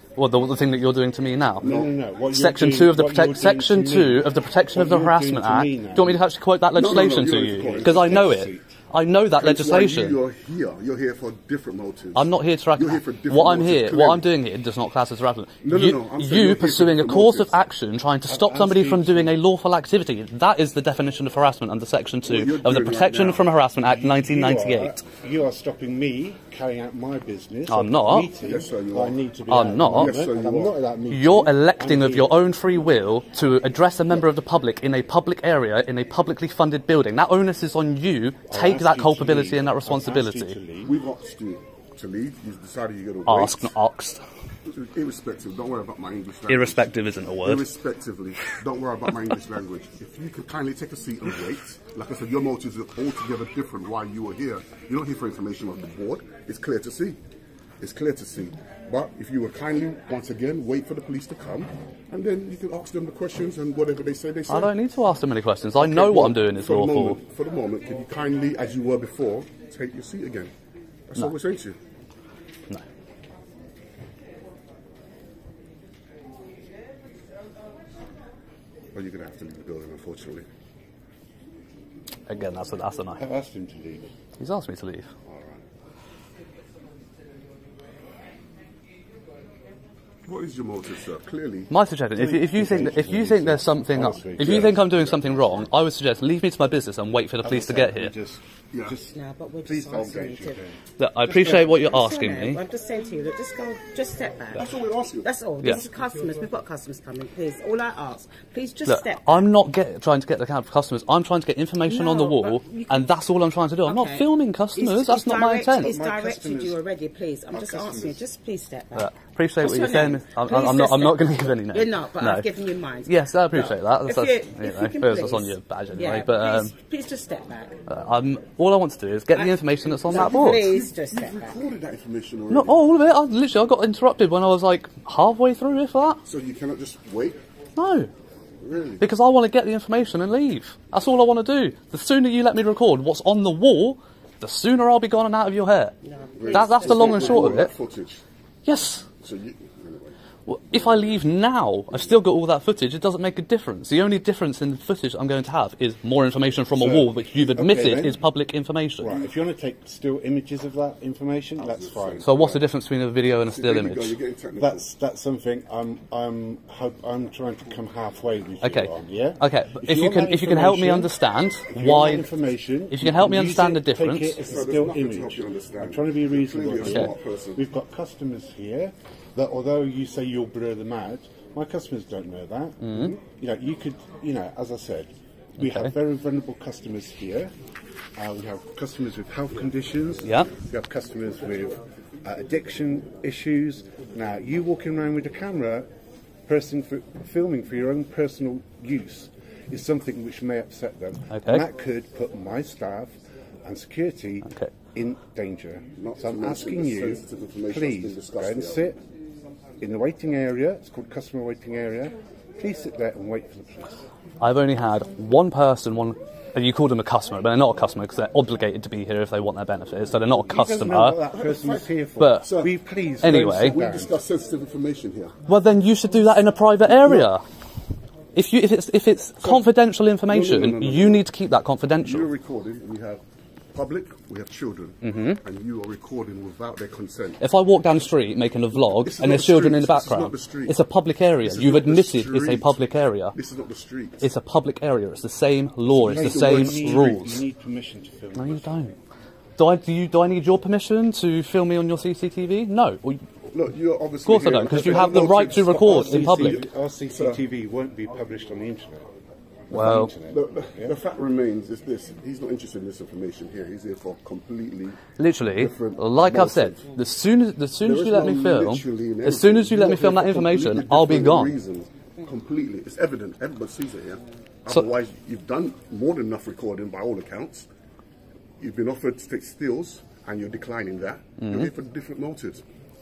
Well, the, the thing that you're doing to me now. No, no, no. What section doing- two of the what protect. Section two me- of the Protection of the Harassment Act. Do you want me to actually quote that no, no, legislation to you? need to quote it. Because I know It's it. I know that Hence legislation. You, are here. You're here for different motives. I'm not here to You're harass. here for different What I'm motives, here, what clearly. I'm doing here, does not class as harassment. No, no, you, no, I'm saying you you're here for pursuing a different course of motives. action, trying to stop asked somebody from doing a lawful activity. That is the definition of harassment under Section two you're of the doing right Protection now- from Harassment Act, You 1998. are, you are stopping me carrying out my business. I'm at not. Meeting. Yes, sir, you I need to be. I'm at not. that Yes, sir, meeting, you I'm are. not at that meeting. You're electing I'm of your here. own free will to address a member of the public in a public area in a publicly funded building. That onus is on you. Take asked that you culpability leave. and that I asked you to responsibility. We've asked you to leave. You've decided you're going to wait. Ask, not asked. Irrespective, don't worry about my English language. Irrespective isn't a word. Irrespectively, don't worry about my English language. If you could kindly take a seat and wait, like I said, your motives are altogether different why you are here. You're not here for information of the board. It's clear to see. It's clear to see. But if you would kindly, once again, wait for the police to come, and then you can ask them the questions and whatever they say, they say. I don't need to ask them any questions. I know what I'm doing is for the moment- for the moment, can you kindly, as you were before, take your seat again? That's all we're saying to you. No. Well, you're going to have to leave the building, unfortunately. Again, that's a, that's a no. I've asked him to leave. He's asked me to leave. All right. What is your motive, sir? Clearly, My suggestion, if you, if you think that, if you think there's something, Honestly, if you think I'm doing something wrong, I would suggest leave me to my business and wait for the police to get here. Just, Yeah. just No, but we're please just don't asking to. Look, I appreciate what you're asking Sorry, me. I'm just saying to you, look, just go, just step back. that's all we're asking. That's all. Yeah. This is customers. We've got customers coming. Please, all I ask, please just Look, step. I'm not get, trying to get the account of customers. I'm trying to get information on the wall, can- and that's all I'm trying to do. I'm not filming customers. It's- that's it's not my intent. It's directed you already. Please, I'm my just asking you. Just please step back. Yeah, appreciate What's what you're saying. I'm, I'm not. I'm not going to give any names. You're not, but no. I've given you mine. Yes, I appreciate that. If That's, you- that's, if you you know, can feels that's on your badge anyway. Yeah, but please, um, please just step back. I'm, all I want to do is get the information that's on that board. Please just step You've back. recorded that information already. Not all of it. I literally I got interrupted when I was like halfway through. If that. So you cannot just wait? No. Really? Because I want to get the information and leave. That's all I want to do. The sooner you let me record what's on the wall, the sooner I'll be gone and out of your hair. That, that's the long and short of it. Footage. Yes. So you. Well, if I leave now, I've still got all that footage. It doesn't make a difference. The only difference in the footage I'm going to have is more information from a wall, which you've admitted then. is public information. Right, if you want to take still images of that information, that's fine. So what's the difference between a video and a still There we go, image? You're getting technical. That's that's something I'm I'm hope, I'm trying to come halfway with Okay. you on. Yeah. Okay. but If you want can, if you can help me understand if you why, that information, if you can help me understand it, the take difference. it as a there's still image. help you understand. I'm trying to be reasonable. clearly a here. smart person. We've got customers here that, although you say you'll blur them out, my customers don't know that. Mm-hmm. You know, you could, you know, as I said, we Okay. have very vulnerable customers here. Uh, we have customers with health conditions. Yeah. We have customers with uh, addiction issues. Now, you walking around with a camera, person for, filming for your own personal use, is something which may upset them. Okay. And that could put my staff and security Okay. in danger. Not so I'm asking you, sensitive information that's been please, go and here. sit in the waiting area. It's called customer waiting area. Please sit there and wait for the police. I've only had one person, one. and You called them a customer, but they're not a customer because they're obligated to be here if they want their benefits. So they're not a He know what customer. that person is here for. But- Will you please Anyway. We discuss sensitive information here. Well, then you should do that in a private area. If you if it's if it's confidential information, no, no, no, you no. need to keep that confidential. You're confidential. recording, and we have public, we have children, Mm-hmm. and you are recording without their consent. If I walk down the street making a vlog This and there's the children in the street. This is not background, the street. it's a public area. This You've admitted it's a public area. This is not the street. It's a public area. It's the same law. It's the It's the word same rules. You need permission to film. No, you don't. Do I do you do I need your permission to film me on your CCTV? No. Well, Look, you're obviously. Of course I don't, because you have the right to record in public. Our CCTV won't be published on the internet. Well, the. The, the, the fact remains is this: he's not interested in this information here. He's here for completely. Literally, different like I've said, motive. the soon as the soon as you let no me film, as soon as you let me You're film that information, I'll be gone. Reasons. Completely, it's evident. Everybody sees it here. So- Otherwise, you've done more than enough recording by all accounts. You've been offered to take stills, and you're declining that. Mm-hmm. You're here for different motives.